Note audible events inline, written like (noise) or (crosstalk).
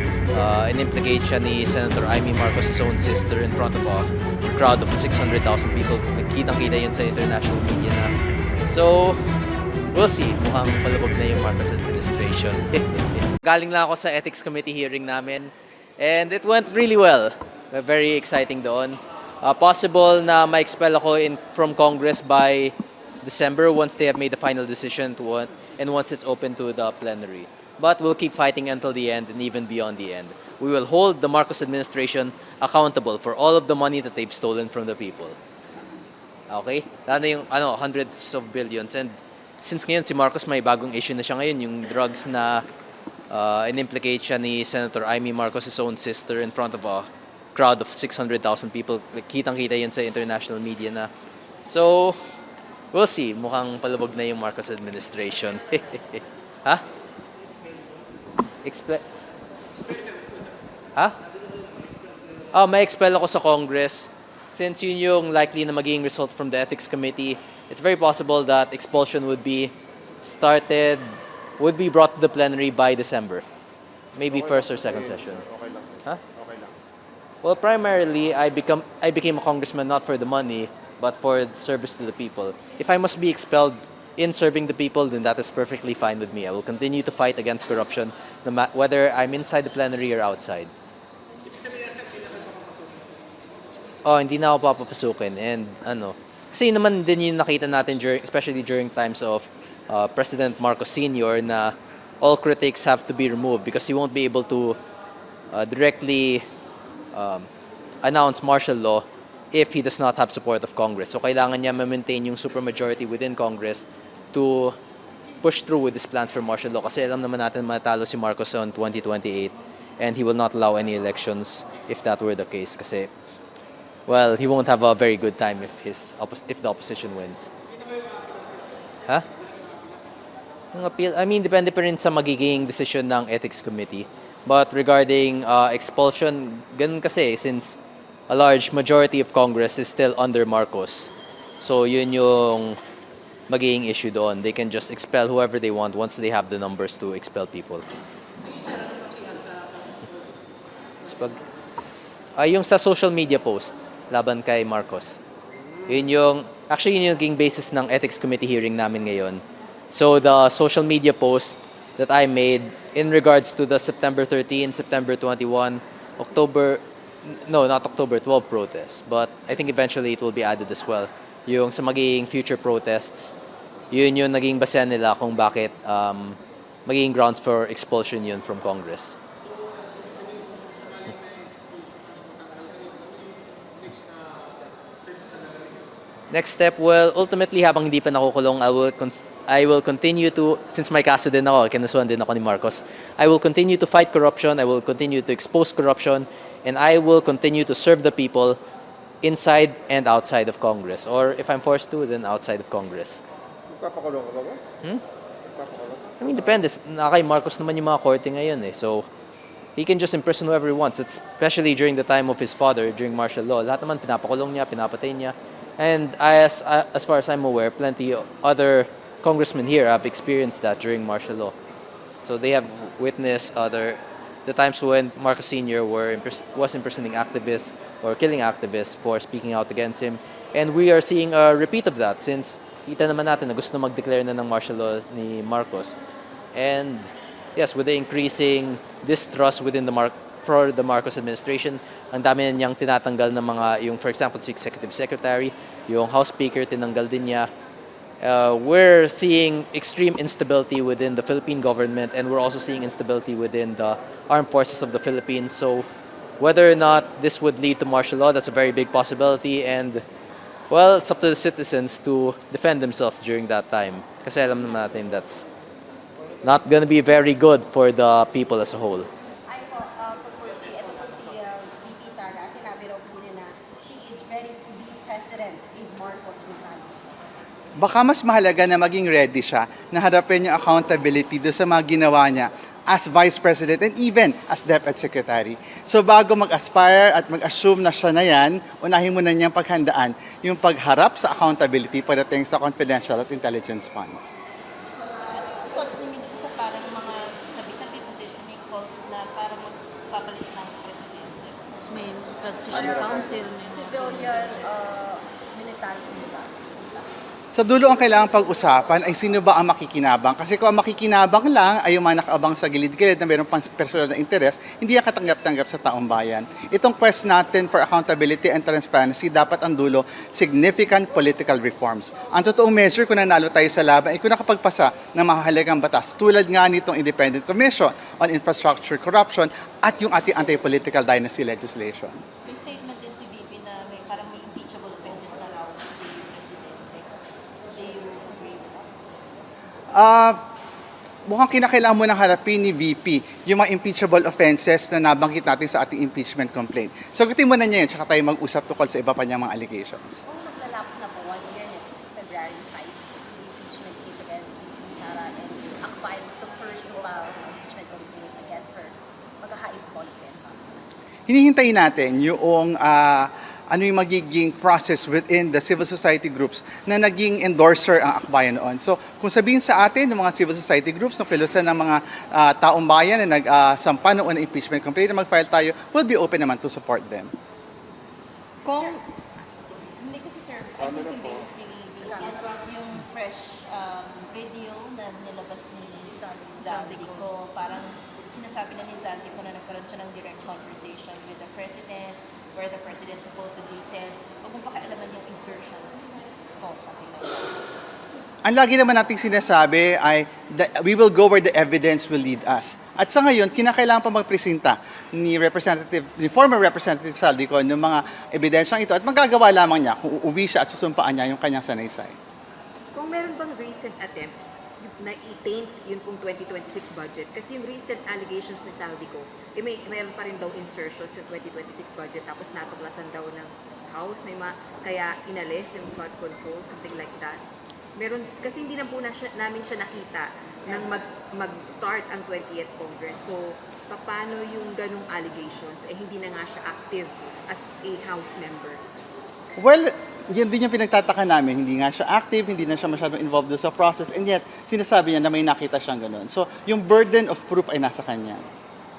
uh, in-implicate siya ni Senator Amy Marcos' own sister in front of a crowd of 600,000 people. Kitang-kita yun sa international media na. So, we'll see. Mukhang palabog na yung Marcos administration. (laughs) Galing lang ako sa ethics committee hearing namin and it went really well. Very exciting doon. Uh, possible na ma-expel ako in, from Congress by December once they have made the final decision to what, and once it's open to the plenary. But we'll keep fighting until the end and even beyond the end. We will hold the Marcos administration accountable for all of the money that they've stolen from the people. Okay? Lalo na yung ano, hundreds of billions. And since ngayon si Marcos may bagong issue na siya ngayon, yung drugs na uh, in-implicate siya ni Senator Amy Marcos' own sister in front of a crowd of 600,000 people. Like, kitang-kita yun sa international media na. So, we'll see. Mukhang palabog na yung Marcos administration. (laughs) ha? Expl- ha? Oh, may expel ako sa Congress. Since yun yung likely na magiging result from the Ethics Committee, it's very possible that expulsion would be started, would be brought to the plenary by December. Maybe first or second session. Okay lang. Huh? Okay lang. Well, primarily, I become I became a congressman not for the money, but for service to the people. If I must be expelled in serving the people, then that is perfectly fine with me. I will continue to fight against corruption, no ma- whether I'm inside the plenary or outside. Oh, hindi na ako papapasukin. And ano, kasi naman din yung nakita natin, during, especially during times of uh, President Marcos Sr. na all critics have to be removed because he won't be able to uh, directly um, announce martial law if he does not have support of Congress. So kailangan niya ma-maintain yung supermajority within Congress to push through with his plans for martial law. Kasi alam naman natin matalo si Marcos on 2028 and he will not allow any elections if that were the case. Kasi, well, he won't have a very good time if, his if the opposition wins. Ha? Yung appeal, I mean, depende pa rin sa magiging decision ng Ethics Committee. But regarding uh, expulsion, ganun kasi since a large majority of Congress is still under Marcos. So yun yung magiging issue doon. They can just expel whoever they want once they have the numbers to expel people. Pag, ah, yung sa social media post laban kay Marcos. Yun yung, actually yun yung naging basis ng ethics committee hearing namin ngayon. So the social media post that I made in regards to the September 13, September 21, October, no, not October 12 protests, but I think eventually it will be added as well. Yung sa magiging future protests, yun yung naging basehan nila kung bakit um, magiging grounds for expulsion yun from Congress. Next step, well, ultimately habang hindi pa nakukulong, I will I will continue to since may kaso din ako, kinasuhan din ako ni Marcos. I will continue to fight corruption, I will continue to expose corruption, and I will continue to serve the people inside and outside of Congress. Or if I'm forced to, then outside of Congress. Magpapakulong ka ba ba? Hmm? Magpapakulong? I mean, depende. Na kay Marcos naman yung mga korte ngayon eh. So, he can just imprison whoever he wants. It's especially during the time of his father, during martial law. Lahat naman pinapakulong niya, pinapatay niya. And as, as far as I'm aware, plenty other congressmen here have experienced that during martial law. So they have witnessed other the times when Marcos Sr. Were was imprisoning activists or killing activists for speaking out against him. And we are seeing a repeat of that since kita naman natin na gusto mag-declare na ng martial law ni Marcos. And yes, with the increasing distrust within the Mar- for the Marcos administration, ang dami niyang tinatanggal ng mga, yung for example, si Executive Secretary, yung House Speaker, tinanggal din niya. Uh, we're seeing extreme instability within the Philippine government and we're also seeing instability within the armed forces of the Philippines. So whether or not this would lead to martial law, that's a very big possibility and well, it's up to the citizens to defend themselves during that time. Kasi alam naman that's not gonna be very good for the people as a whole. Uh, uh, to president Marcos. Baka mas mahalaga na maging ready siya na harapin yung accountability do sa mga ginawa niya as Vice President and even as Deputy Secretary. So bago mag-aspire at mag-assume na siya na yan, unahin mo na niyang paghandaan yung pagharap sa accountability pagdating sa confidential at intelligence funds. thoughts ninyo dito sa parang mga sabi-sabi positioning calls na para magpapalit ng presidente? May transition council, Civilian, uh, military diba? Sa dulo ang kailangang pag-usapan ay sino ba ang makikinabang. Kasi kung ang makikinabang lang ay yung mga nakaabang sa gilid-gilid na mayroong personal na interes, hindi yan katanggap-tanggap sa taong bayan. Itong quest natin for accountability and transparency, dapat ang dulo, significant political reforms. Ang totoong measure kung nanalo tayo sa laban ay kung nakapagpasa ng mahalagang batas tulad nga nitong Independent Commission on Infrastructure Corruption at yung ating anti-political dynasty legislation. May statement din si VP na may parang may impeachable offenses na raw si presidente. Do you agree with Ah, mukhang kinakailangan mo nang harapin ni VP yung mga impeachable offenses na nabanggit natin sa ating impeachment complaint. Sagutin mo na niya yun, tsaka tayo mag-usap tukol sa iba pa niyang mga allegations. Kung maglalapse na po one year next February 5, yung impeachment case against VP Sara and Akbay was the first to file impeachment complaint against her, magkakaib content. Hinihintay natin yung ah, ano yung magiging process within the civil society groups na naging endorser ang akbayan noon. So, kung sabihin sa atin ng mga civil society groups, ng kilusan ng mga ah, taong bayan na nag-sampa noon ng impeachment complaint na mag-file tayo, we'll be open naman to support them. Kung Hindi kasi sir, I'm looking basis ni. Yung fresh um, video na nilabas ni Zaldico, parang sinasabi na ni Zaldico na nagkaroon siya ng direct conversation with the president where the president supposedly said, huwag mong pakialaman yung insertions ko, something like that. Ang lagi naman nating sinasabi ay that we will go where the evidence will lead us. At sa ngayon, kinakailangan pa magpresenta ni Representative, ni former Representative Saldico ng mga ebidensyang ito at magagawa lamang niya kung uuwi siya at susumpaan niya yung kanyang sanaysay. Kung meron bang recent attempts na i-taint yung pong 2026 budget, kasi yung recent allegations ni Saldico, eh may, mayroon pa rin daw insertions sa 2026 budget, tapos natuklasan daw ng House, may ma, kaya inalis yung flood control, something like that. Meron, kasi hindi na po na siya, namin siya nakita nang mag, mag-start ang 20th Congress. So, paano yung ganong allegations, eh hindi na nga siya active as a House member? Well, yun din yung pinagtataka namin. Hindi nga siya active, hindi na siya masyadong involved sa process, and yet, sinasabi niya na may nakita siyang ganun. So, yung burden of proof ay nasa kanya.